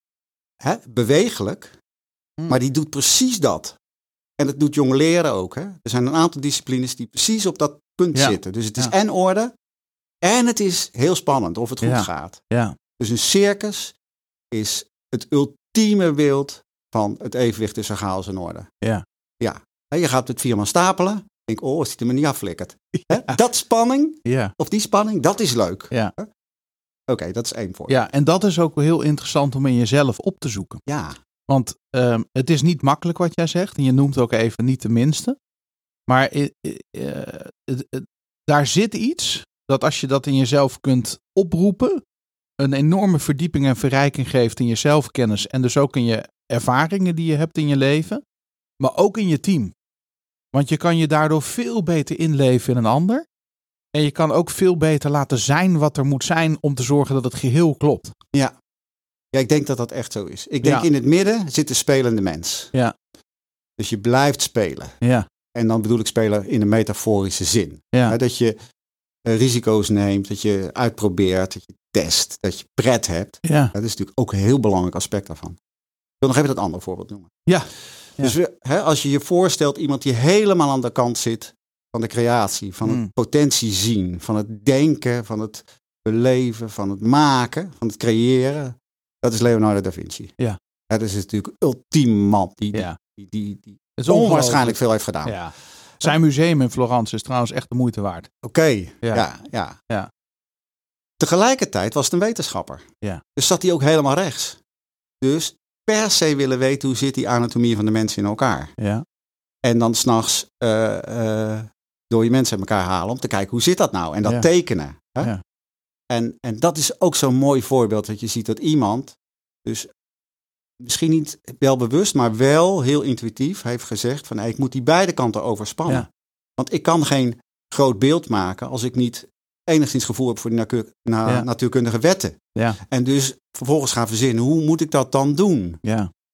Hè? Bewegelijk, Hmm. maar die doet precies dat. En dat doet jong leren ook. Hè? Er zijn een aantal disciplines die precies op dat punt Ja. zitten. Dus het is Ja. en orde, en het is heel spannend of het goed Ja. gaat. ja. Dus een circus is het ultieme beeld van het evenwicht tussen chaos en orde. Ja. Ja. Hè, Je gaat het viermaal stapelen. Denk, oh, als die er maar niet afflikkert. Hè, Dat spanning, Ja, of die spanning, dat is leuk. Ja. Hè? Oké, dat is één voorbeeld. ja, en dat is ook heel interessant om in jezelf op te zoeken. Ja. Want ehm, het is niet makkelijk wat jij zegt. En je noemt ook even niet de minste. Maar eh, eh, eh, het- het- daar zit iets dat als je dat in jezelf kunt oproepen, een enorme verdieping en verrijking geeft in je zelfkennis. En dus ook in je ervaringen die je hebt in je leven. Maar ook in je team. Want je kan je daardoor veel beter inleven in een ander. En je kan ook veel beter laten zijn wat er moet zijn om te zorgen dat het geheel klopt. Ja, ik denk dat dat echt zo is. Ik denk Ja. in het midden zit de spelende mens. Ja. Dus je blijft spelen. Ja, En dan bedoel ik spelen in een metaforische zin. Hè, ja, Dat je eh, risico's neemt, dat je uitprobeert, dat je test, dat je pret hebt. ja. Dat is natuurlijk ook een heel belangrijk aspect daarvan. Ik wil nog even dat andere voorbeeld noemen. Ja. Dus we, hè, als je je voorstelt iemand die helemaal aan de kant zit van de creatie, van Hmm. het potentie zien, van het denken, van het beleven, van het maken, van het creëren. Dat is Leonardo da Vinci. Ja. Hè, Dat is natuurlijk ultiem man. Die, ja. die, die, die Het is onwaarschijnlijk veel heeft gedaan. Ja. Zijn museum in Florence is trouwens echt de moeite waard. Oké, Ja. ja. Ja, ja. Ja. Tegelijkertijd was het een wetenschapper. Ja. Dus zat hij ook helemaal rechts. Dus per se willen weten hoe zit die anatomie van de mensen in elkaar. Ja. En dan s'nachts eh eh door je mensen uit elkaar halen om te kijken hoe zit dat nou. En dat Ja. tekenen. Hè? Ja. En, en dat is ook zo'n mooi voorbeeld dat je ziet dat iemand, dus misschien niet wel bewust, maar wel heel intuïtief heeft gezegd van hey, ik moet die beide kanten overspannen. Ja. Want ik kan geen groot beeld maken als ik niet enigszins gevoel heb voor die natuur- na- Ja. natuurkundige wetten. Ja. En dus vervolgens gaan verzinnen, hoe moet ik dat dan doen? Ja.